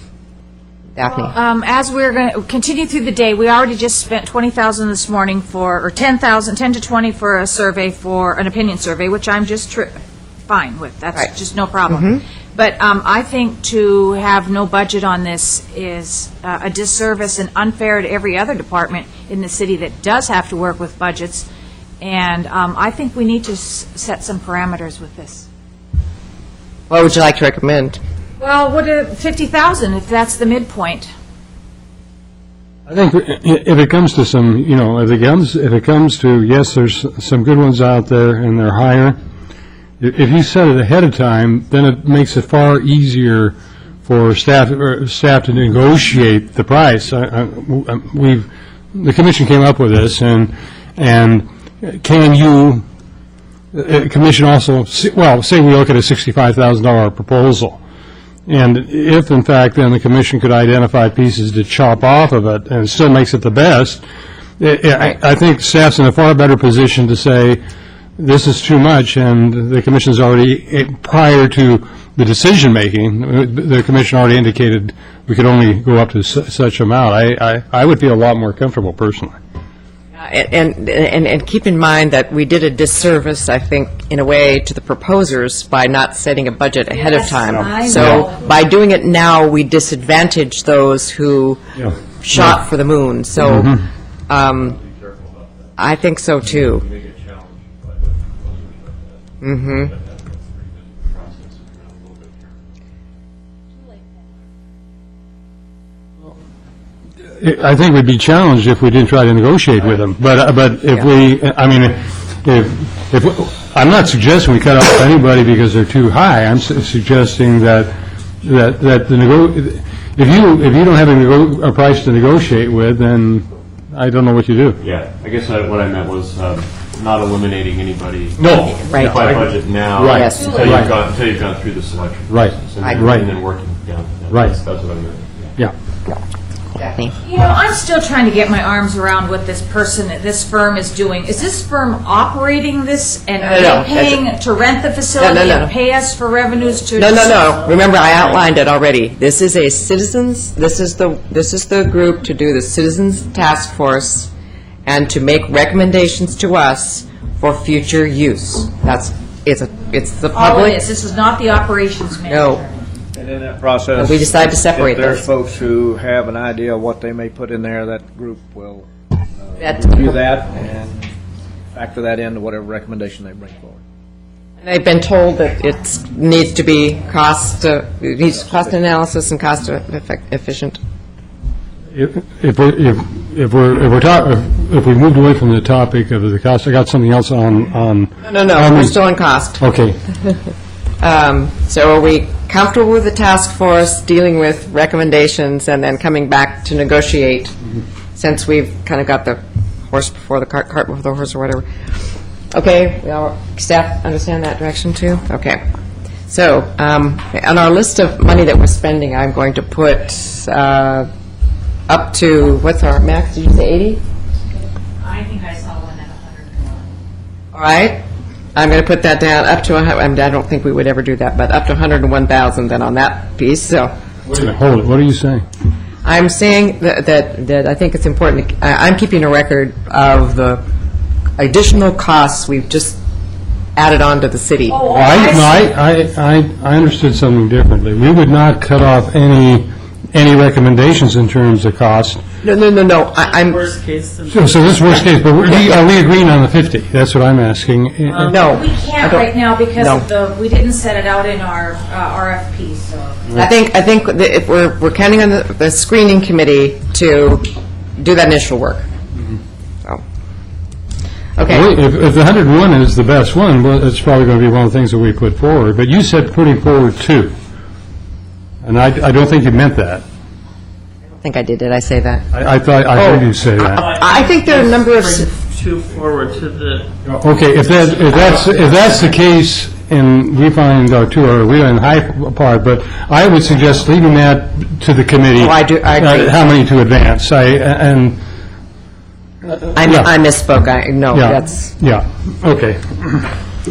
Daphne? Um, As we're going to continue through the day, we already just spent 20,000 this morning for, or 10,000, 10 to 20 for a survey for, an opinion survey, which I'm just tr- fine with, Right. that's just no problem. But um, I think to have no budget on this is uh, a disservice and unfair to every other department in the city that does have to work with budgets, and um, I think we need to s- set some parameters with this. What would you like to recommend? Well, what, if- 50,000, if that's the midpoint. I think i- i- if it comes to some, you know, if it comes, if it comes to, yes, there's some good ones out there and they're higher, i- if you set it ahead of time, then it makes it far easier for staff, or staff to negotiate the price. I- I- w- um, We've, the commission came up with this and, and can you, uh, uh, commission also, s- well, say we look at a $65,000 proposal. And if, in fact, then the commission could identify pieces to chop off of it, and it still makes it the best, I- I I think staff's in a far better position to say, this is too much, and the commission's already, eh, prior to the decision-making, eh, the commission already indicated we could only go up to su- such amount. I I I would feel a lot more comfortable personally. Uh, And, and, and keep in mind that we did a disservice, I think, in a way, to the proposers by not setting a budget ahead of Yes, time. I know. So by doing it now, we disadvantage those who Yeah. shot for the moon. So Mm-hmm. um, I think so, too. I think we'd be challenged if we didn't try to negotiate with them, but, uh, but if we, I mean, if, if, I'm not suggesting we cut off anybody because they're too high, I'm su- suggesting that, that, that the nego, if you, if you don't have a nego, a price to negotiate with, then I don't know what you do. Yeah, I guess I- what I meant was um, not eliminating anybody. No. Right. By budget now. Right. Yes. Until you've Right. gone, until you've gone through the selection. Right. process I- And then, right. and then working down. Yeah, Right. That's that's what I meant. Yeah. Daphne? You know, I'm still trying to get my arms around what this person, this firm is doing. Is this firm operating this and are No, no, they paying to rent the No, facility no, no. and pay us for revenues to? No, no, no. Remember, I outlined it already. This is a citizens, this is the, this is the group to do the Citizens Task Force and to make recommendations to us for future use. That's, it's, a it's the All it public. is, Oh, this is not the operations manager. No, And in that process. But we decide to separate If there's those. folks who have an idea of what they may put in there, that group will That- do that and factor that into whatever recommendation they bring forward. They've been told that it needs to be cost, uh, it needs cost analysis and cost effect- efficient. If if we're, if if we're, if we're talk, if- if we moved away from the topic of the cost, I got something else on, on. No, no, on we're the- still on cost. Okay. Um, So are we comfortable with the task force dealing with recommendations and then coming back to negotiate, since we've kind of got the horse before the cart, cart before the horse or whatever? Okay, we all, staff understand that direction too? Okay. So, um, on our list of money that we're spending, I'm going to put uh, up to, what's our max, did you say 80? I think I saw one at 101. All right, I'm going to put that down, up to, a hun- I mean, I don't think we would ever do that, but up to 101,000 then on that piece, so. Wait a minute, hold it, what are you saying? I'm saying that, that that I think it's important, to- I- I'm keeping a record of the additional costs we've just added on to the city. Oh, Well, I, no, I see. I, I, I understood something differently. We would not cut off any, any recommendations in terms of cost. No, no, no, no, I- I'm, Worst case scenario. So so this worst case, but we- are we agreeing on the 50? That's what I'm asking. no. um, We I can't don't- right now because No. of the, we didn't set it out in our uh, RFP, so. I think, I think that if we're, we're counting on the the screening committee to do that initial work. Mm-hmm. So, Okay, Wait, If, if the 101 is the best one, well, it's probably going to be one of the things that we put forward, but you said putting forward two. And I, I don't think you meant that. I think I did, did I say that? I, I thought, I heard you say that. I I think there are a number of, s- Bring Two forward to the, Okay, if that, if that's, if that's the case, and we find our two are, we're in high part, but I would suggest leaving that to the committee. Oh, I do- I uh, agree. How many to advance, I, and, I Yeah. I misspoke, I, no, yeah. that's, Yeah, okay.